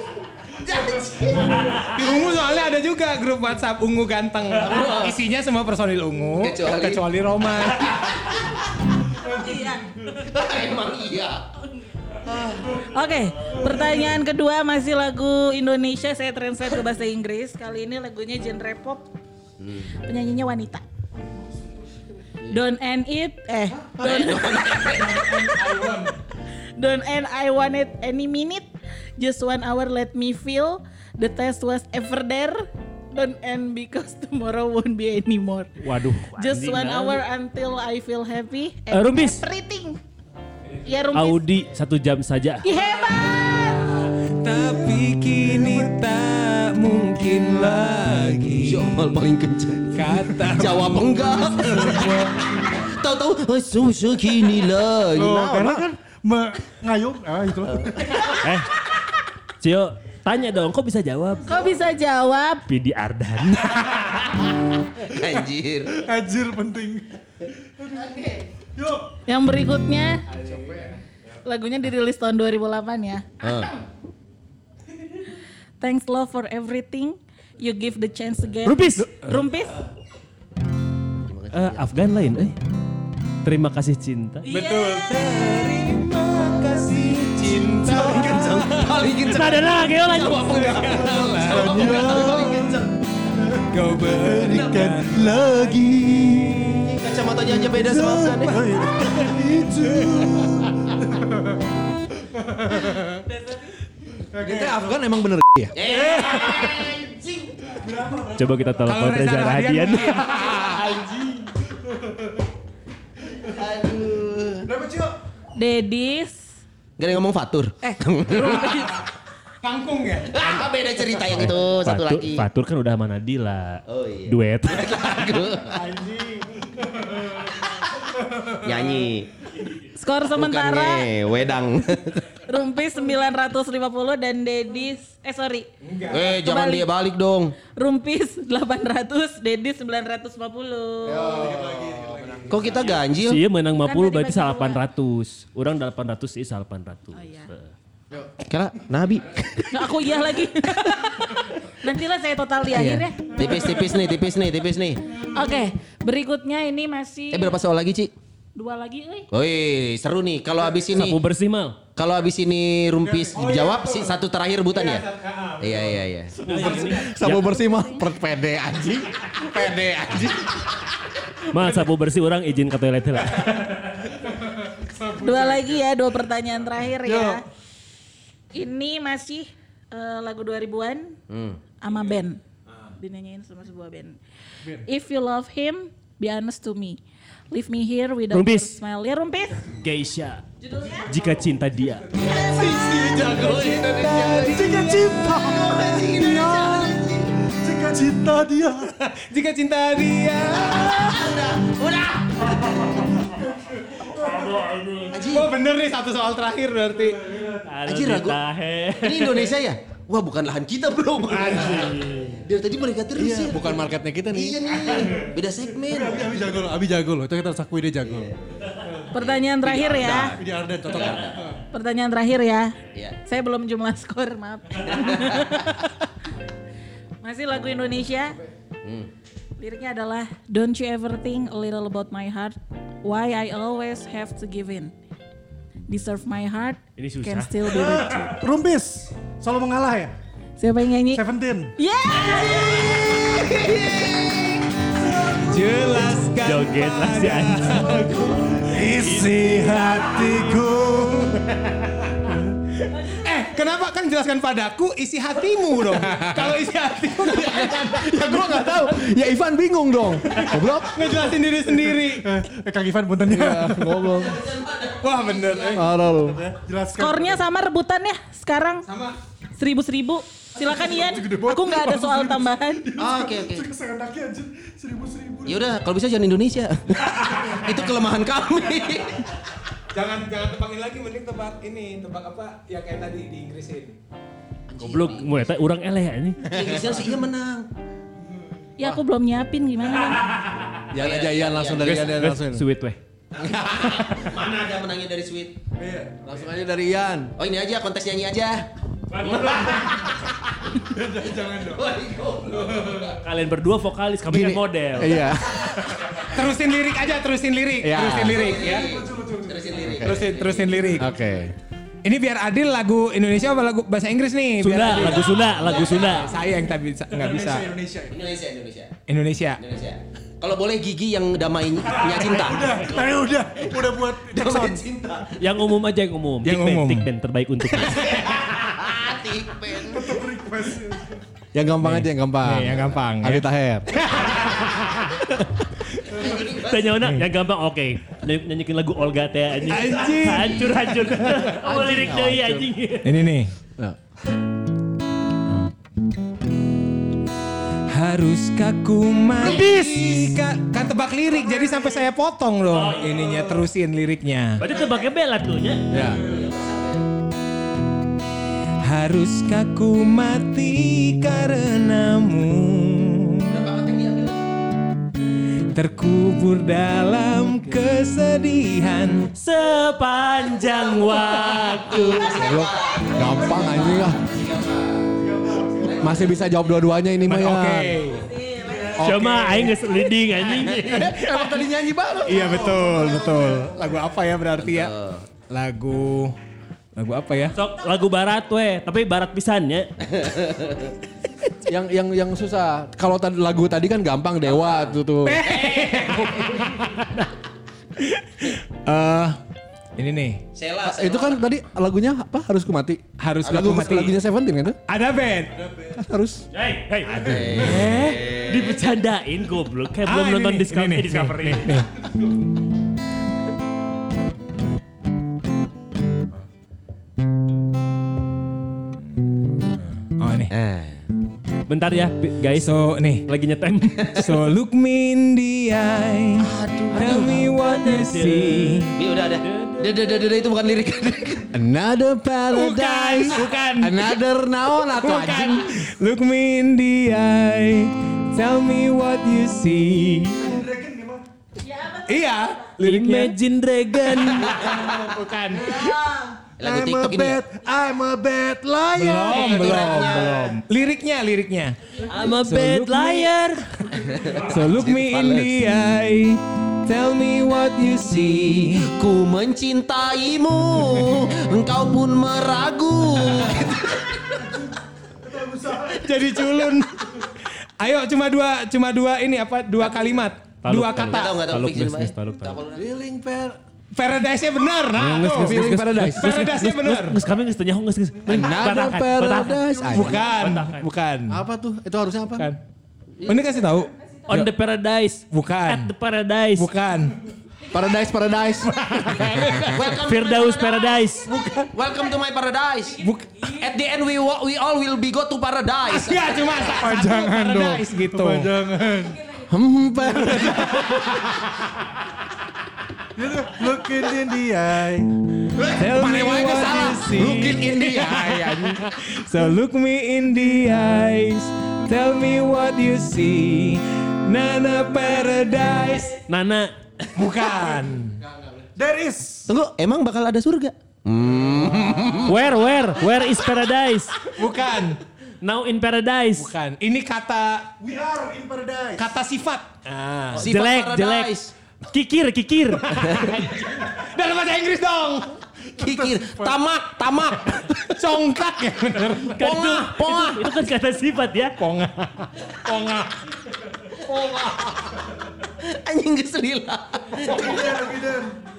Di Ungu soalnya ada juga grup WhatsApp Ungu Ganteng. Isinya semua personil Ungu. Kecuali- kecuali Roman. Emang iya. Oke, pertanyaan kedua masih lagu Indonesia saya translate ke bahasa Inggris. Kali ini lagunya genre pop. Penyanyinya wanita. Don't end it, eh, don't, don't end I want it any minute. Just one hour let me feel. The test was ever there. Don't end because tomorrow won't be anymore. Waduh. Just one nah. hour until I feel happy. Eh, Rumpis. Everything. Ya Rumpis. Audi satu jam saja. Hebat. Tapi kini tak mungkin lagi. Jamal paling kenceng. Kata Jawab enggak. Tahu-tahu oh, susu kini lagi. Oh, karena kan mengayum. Ah, itu. Eh, Cio, tanya dong, kok bisa jawab? Kok bisa jawab? Pidi Ardan. Anjir. Anjir penting. Yuk. Yang berikutnya lagunya dirilis tahun 2008 ya. Ah. Thanks love for everything. You give the chance again. Rumpis. Rumpis. Eh, Afgan lain, eh. Terima kasih cinta. Betul. Terima kasih kencang. Paling kencang. Nada lagi oh lanjut. Kau berikan Lagi. Kacamatanya aja beda sama Afgan ya. Itu. Kita Afgan emang bener ya? Coba kita telepon Reza Rahadian. Rahadian. Berapa Cio? Dedis. Gak ada yang ngomong Fatur. Eh, kangkung ya? Ah, beda cerita yang itu satu Fatur, lagi. Fatur kan udah sama Nadila. Oh iya. Duet. Nyanyi. Skor sementara wedang. Rumpis 950 dan Dedis eh sorry. eh jangan Kebalik. dia balik dong. Rumpis 800, Dedis 950. Kok kita ganjil? Sih menang 50 tadi berarti bagi salah dua. 800. Orang 800 sih salah 800. iya. Kira Nabi. Nah, aku iya lagi. Nantilah saya total di akhir ya. Tipis-tipis nih, tipis nih, tipis nih. Oke, berikutnya ini masih Eh berapa soal lagi, Ci? Dua lagi euy. Wih, seru nih. Kalau habis ini Sapu bersih mal. kalau habis ini Rumpis jawab si satu terakhir rebutan ya? Iya, iya, iya. Sabu bersih mah per pede anjing. Pede anjing. Mal sapu bersih orang izin ke toilet lah. Dua lagi ya, dua pertanyaan terakhir ya. Ini masih eh, lagu 2000-an Hmm. sama band. Dinyanyiin sama sebuah band. If you love him, be honest to me. Leave me here without Rumpis. your smile. Ya Rumpis. Geisha. Jika cinta dia. Jika cinta dia. Jika cinta dia. Jika cinta dia. Udah. Oh bener nih satu soal terakhir berarti. Anjir, ragu. Ini Indonesia ya? Wah, bukan lahan kita, Bro. Dari tadi mereka terus ya. Bukan marketnya kita Iya nih. nih. Beda segmen. Abi jago loh, Abi jago loh. Itu kita harus akui dia jago. Pertanyaan terakhir ya. Ini Arden cocok. Pertanyaan terakhir ya. Iya. Saya belum jumlah skor, maaf. Masih lagu Indonesia. Liriknya adalah Don't you ever think a little about my heart Why I always have to give in Deserve my heart Ini susah. Can still be with you Rumpis. Selalu mengalah ya. Siapa yang nyanyi? Seventeen. Yeah! Jelaskan Joget lah si. Isi hatiku. Eh, kenapa kan jelaskan padaku isi hatimu dong. Kalau isi hatimu Ya gua gak tahu. Ya Ivan bingung dong. Goblok. ngejelasin diri sendiri. Eh, Kang Ivan punten ya. Goblok. Wah bener. Eh. Parah lu. Jelaskan. Skornya sama rebutan ya sekarang Sama. Seribu-seribu Silakan Ian Aku gak ada soal tambahan Ah, Oke, oke. Anjir. Seribu-seribu. Ya udah, kalau bisa jangan Indonesia. Itu kelemahan kami. Jangan jangan tebakin lagi mending tebak ini, tebak apa yang kayak tadi di Inggrisin. Goblok, mulai tak orang eleh ini. Inggrisnya sih iya menang. Ya aku belum nyiapin gimana? Jangan aja Ian langsung dari Ian langsung. sweet weh. Mana ada menangnya dari Sweet? Langsung aja dari Ian. Oh ini aja kontes nyanyi aja. Kalian berdua vokalis, kami kan model. Iya. Terusin lirik aja, terusin lirik, Ya. terusin lirik ya. Terusin lirik. Terusin terusin lirik. Oke. Ini biar adil lagu Indonesia apa lagu bahasa Inggris nih? Biar Sunda, lagu Sunda, lagu Sunda. Saya yang tak bisa nggak bisa. Indonesia, Indonesia. Indonesia. Indonesia. Kalau boleh gigi yang damainya cinta. Nah udah, udah buat Damai cinta. Yang umum aja yang umum. Yang band, umum. tik band terbaik untuk Tik pen. Yang gampang aja yang gampang. Nih, yang gampang, ya. Ali Taher. Tanya orang yang gampang oke. Ny- Nyanyikin lagu Olga teh anjing. Anjing. Hancur hancur. Oh lirik deui anjing. Ini nih. Nah. Haruskah ku mati? Ka- Kan tebak lirik, jadi sampai saya potong dong ininya terusin liriknya. Berarti tebaknya bela tuh nya. Ya. Haruskah ku mati karenamu? Terkubur dalam kesedihan Sepanjang waktu. Goblok. Gampang anjing lah. Masih bisa jawab dua-duanya ini mah ya. Oke. Cuma aing geus leading anjing. Emang tadi nyanyi banget. Iya betul, betul. Lagu apa ya berarti ya? Lagu Lagu apa ya? Sok lagu barat we, tapi barat pisannya. yang yang yang susah. Kalau tadi lagu tadi kan gampang Dewa tuh tuh. Eh, ini nih. Sela, Itu kan tadi lagunya apa? Harus ku mati. Harus Lagu Ku Mati. lagunya Seventeen kan tuh? Ada band. Kan harus. Hei, hei. Eh, dibecandain goblok. Kayak belum Ah, ini nonton Discovery. ini Discovery. nih, nih. Bentar ya, guys. So nih. Lagi nyetem. So look me in the eye. Tell me what you see. Bi udah ada. Dede dede itu bukan lirik. Another paradise. bukan. Another naon atau Bukan. anjing. Look me in the eye. Tell me what you see. Iya, liriknya. Imagine Dragon. Bukan. Lagu TikTok ini. ya? I'm a bad liar. Belum, belum, belum. Liriknya, liriknya. I'm a bad liar. So look me in the eye. Tell me what you see. Ku mencintaimu, engkau pun meragu. Jadi culun. Ayo cuma dua cuma dua ini apa? Dua kalimat. Taluk, dua taluk. kata. Tahu nggak tahu Taluk, Nis, Pak? Nis, taluk, taluk. Feeling fair. Paradise-nya benar. Nah, tuh. Feeling paradise. Paradise-nya benar. Nges kami nges tanya nges nges. Another paradise. Bukan, bukan. Apa tuh? Itu harusnya apa? Bukan. Ini kasih tahu. On the paradise. Bukan. At the paradise. Bukan. Paradise, paradise. Welcome Firdaus paradise. Welcome to my paradise. Buk At the end we we all will be go to paradise. ya cuma sa- satu paradise gitu. Hmm, paradise. Looking in the eye. Tell me what salah. you see. Looking in the eye. So look me in the eyes. Tell me what you see. Nana paradise. Nana. Bukan. There is. Tunggu, emang bakal ada surga? Where, where? Where is paradise? Bukan. Now in paradise. Bukan. Ini kata We are in paradise. kata sifat. Ah. Sifat jelek, jelek. Kikir, kikir. Dalam bahasa Inggris dong. Kikir, tamak, tamak. Congkak ya bener. Kan itu, Pongah, pongah. itu, itu kan kata sifat ya. Ponga. Ponga. Anjing keselila.